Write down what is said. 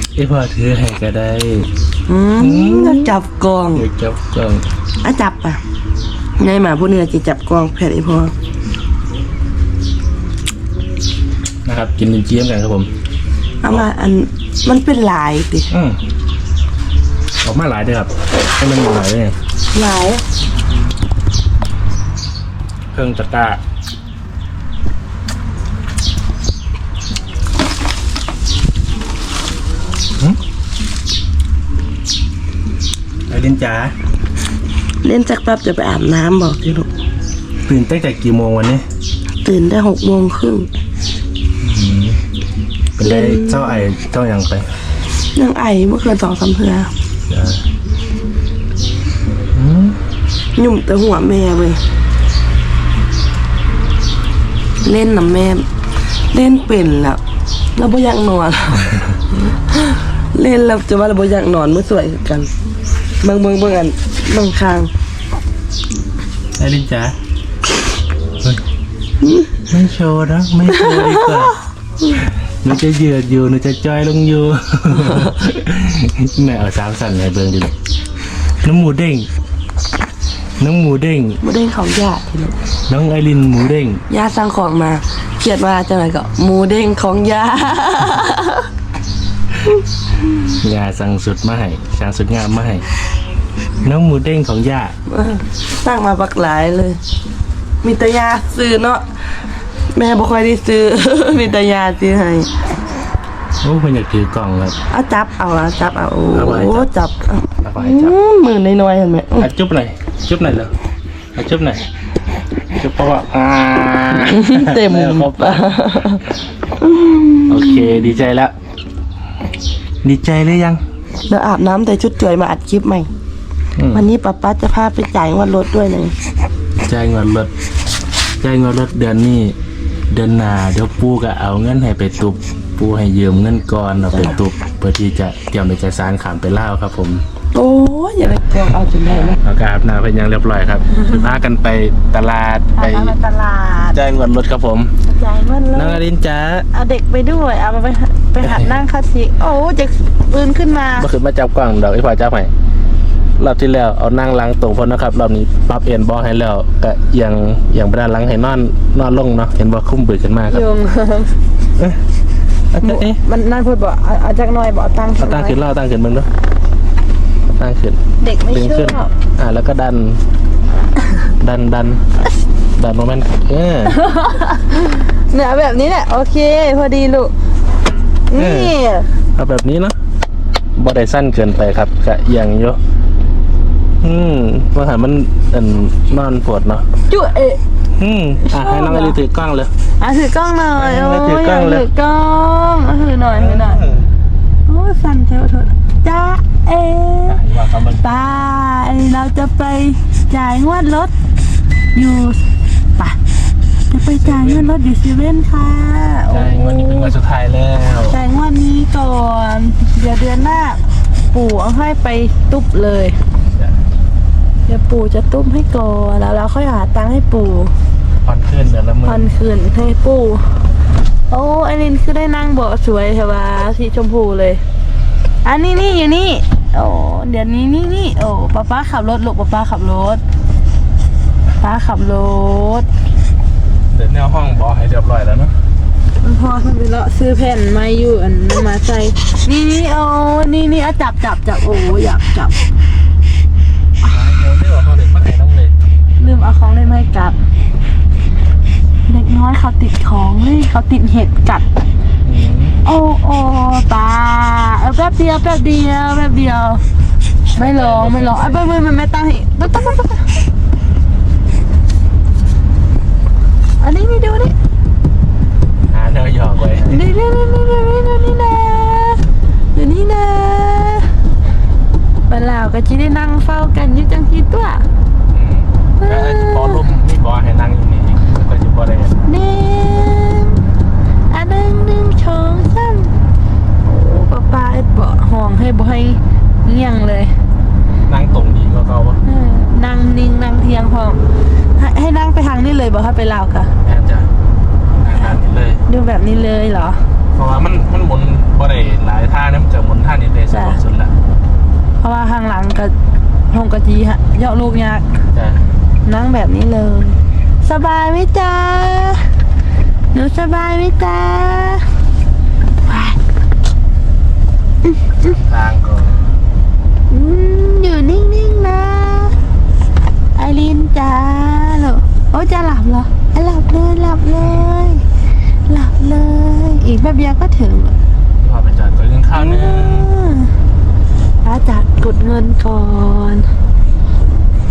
ไอพ่อถือให้ก็ได้อืมแล้วจับกองอยากจับกล้องอะจับอะไงหมาพวกนี้จะจับกองแผ่นไอ้พ่อนะครับ กินลิ้นจี่กันครับผม เอามาอันมันเป็นลายติอืมออกมาหลายเด้อครับให้มันหลายเลยลาย เครื่องตะกร้าหึไอรินจ๋าเล่นสักแป๊บจะไปอาบน้ำบอกสิลูกตื่นตั้งแต่กี่โมงวันนี้ ตื่นได้หกโมงครึ่งเป็นได้เจ้าไอเจ้าหยังไปยังไอเมื่อคืนสองสามเทือจ้ะยุ่มแต่หัวแม่เว้ย เล่นน้ำแม่ เล่นเป็นแล้วเราบ่อยากนอน เล่นแล้วจะว่าเราบ่อยากนอนเมื่อสวยคือกันเบิ่งเบิ่งเบิ่งอันเบิ่งข้างไอรินจ๋าเฮ้ยไม่โชว์นะไม่โชว์ดีกว่าหนูจะเหยือดอยู่หนูจะจอยลงอยู่ แม่เอาสามสั่นไงเบิ่งดิลูกน้องหมูเด้ง น้องหมูเด้งบ่ได้เขาญาติทีลูกน้องไอรินหมูเด้งย่าสั่งของมาเขียนว่าจังไรก็หมูเด้งของย่ายาสั่งสุดมาให้สั่งสุดงามมาให้น้องหมูเด้งของย่าสร้างมาบักหลายเลย มีแต่ยาซื้อเนาะแม่บ่ค่อยได้ซื้อ มีแต่ยาซื้อให้โอ้เพิ่นอยากถือกล่องครับเอาจับเอาอะจับเอาโอ้เอาไว้จับจับเอาเอาไปให้จับอืมมือน้อยๆเห็นไหมอื้ออะจุ๊บหน่อย จุ๊บหน่อยเลยอะจุ๊บหน่อยจุ๊บเพราะว่าอ่าเต็มแล้วครับโอเค ดีใจแล้ว ดีใจหรือยังแล้วอาบน้ำแต่ชุดจวยมาอัดคลิปใหม่ อืม วันนี้ป๊าป๊าจะพาไปจ่ายงวดรถด้วยเลยจ่ายเงินรถจ่ายเงินรถเดือนนี้ เดือนหน้าเดี๋ยวปู่ก็เอาเงินให้ไปตุบปู่ให้ยืมเงินก่อนเอาไปตุบพื่อที่จะเตรียมเอกสารขามไปลาวครับผม โอ้ยอย่าไปกลัวเอาจนได้นะแล้วก็อาบน้ำเป็นอยังเรียบร้อยครับคือพากันไปตลาดไปพาไปตลาดจ่ายเงินรถครับผมจ่ายเงินเลน้องอยรินจ้าเอาเด็กไปด้วย เอาไปไปหัดนั่งคาสิโอ้จะปืนขึ้นมาเมื่อคืนมาจับกล้องดอกไอ้พ่อจับให้รอบที่แล้วเอานั่งหลังตรงพอนะครับรอบนี้ปรับเอ็นบอให้แล้วก็เอียังเอียังไปด้านหลังให้นอนนอนลงเนาะเห็นบอคุ้มบือขึ้นมาครับยงเอาเอ๊ะมันนั่นพูดบอกเอาเอาจากหน่อยบอกเอาตังค์เอาตั้งขึ้นแล้วเอาตั้งขึ้นมึงด้วยเอา ตั้งขึ้น เด็กไม่ดึงชขึ้น อบอ่า แล้วก็ดัน ดันดัน ดันโมเมนต์เออ เนี่ยแบบนี้แหละ โอเค พอดีลูกนี่ เอาแบบนี้เนาะบ่ได้สั้นเกินไปครับกะเอียงอยู่อืมว่าหามันอันนอนปวดเนาะจุเอะอืมอะให้น้องอลิถือกล้องเลย อะถือกล้องหน่อยเอโอ้อยถือกล้องอยากเลย ถือกล้องอะถือหน่อยถือหน่อย โอ้ยสั่นเทวทนจ้า เอว่าเขามันไป้าเราจะไปจ่ายงวดรถอยู่ไป่ะจะไปจ่ายงวดรถอยู่เซเว่นค่ะโอ้ใช่วันนี้เป็นวันสุดท้ายแล้วจ่ายงวดนี้ก่อน เดี๋ยวเดือนหน้า ปู่เอาให้ไปตุ๊บเลย เดี๋ยวปู่จะตุ้มให้ก่อนแล้วเราค่อยหาตังค์ให้ปู่ผ่อนขึ้นเดือนละหมื่พันคืนให้ปู่ โอ้ไอรินคือได้นั่งเบาะสวยใช่ปะสีชมพูเลย อันนี้นี่อยู่นี่ โอ้เดี๋ยวนี้นี่นี่โอ้ป้าป้าขับรถลูกป้าป้าขับรถป้าขับรถเดี๋ยวแนวห้องบอให้เรียบร้อยแล้วเนาะมันพอทำไปเลาะซื้อแผ่นไม้อยู่อันนั้นมาใส่นี่นี่โอ้นี่นี่เอาจับจับจับโอ้อยากจับเดี๋ยวที่ว่าเขาเด็กมาให้น้องเลยลืมเอาของเล่นมาให้กัดเด็กน้อยเขาติดของเฮ้ยเขาติดเห็ดกัดอืมโอ้โอ้ตา เออแป๊บเดียวแป๊บเดียวแป๊บเดียว ไม่ร้องไม่ร้องไอ้ยไม่ไม่ไม่ไม่ตั้งให้ตั้งตั้งตั้งตั้งอันนี้นี่ดูนี่หาแนวหยอกไว้นี่นี่นี่นี่นี่นี่นี่นะเดี๋ยวนี้นะเวลาก็จะได้นั่งเฝ้ากันอยึดจังทีตัวอืมก็บอลลุ่มนี่บอให้นั่งอยู่นี่แล้วก็จะบอได้หนึ่ เงี้ยงเลย นั่งตรงดีก็เขาวะเออนั่งนิ่งนั่งเทียงพร้อมให้ให้นั่งไปทางนี้เลยบอกให้ไปลาวค่ะแม่จะนั่งด้านนี้เลย ดูแบบนี้เลยเหรอ เพราะว่ามันมันหมุนบ่ได้หลายท่านะมันจะหมุนท่านี้ได้สะดวกสุดละเพราะว่าข้างหลังกับหงกะจีฮะเยาะลูกยาก จ้ะนั่งแบบนี้เลย สบายไหมจ๊ะหนูสบายไหมจ๊ะว้ายทางก็ อืมอยู่นิ่งๆนะไอรินจ้าเหรอโอ้จะหลับเหรออะหลับเลยหลับเลย หลับเลย อีกแป๊บเดียวก็ถึงพอไปจอดก็กินข้าวนึงป้าจัดกดเงินก่อน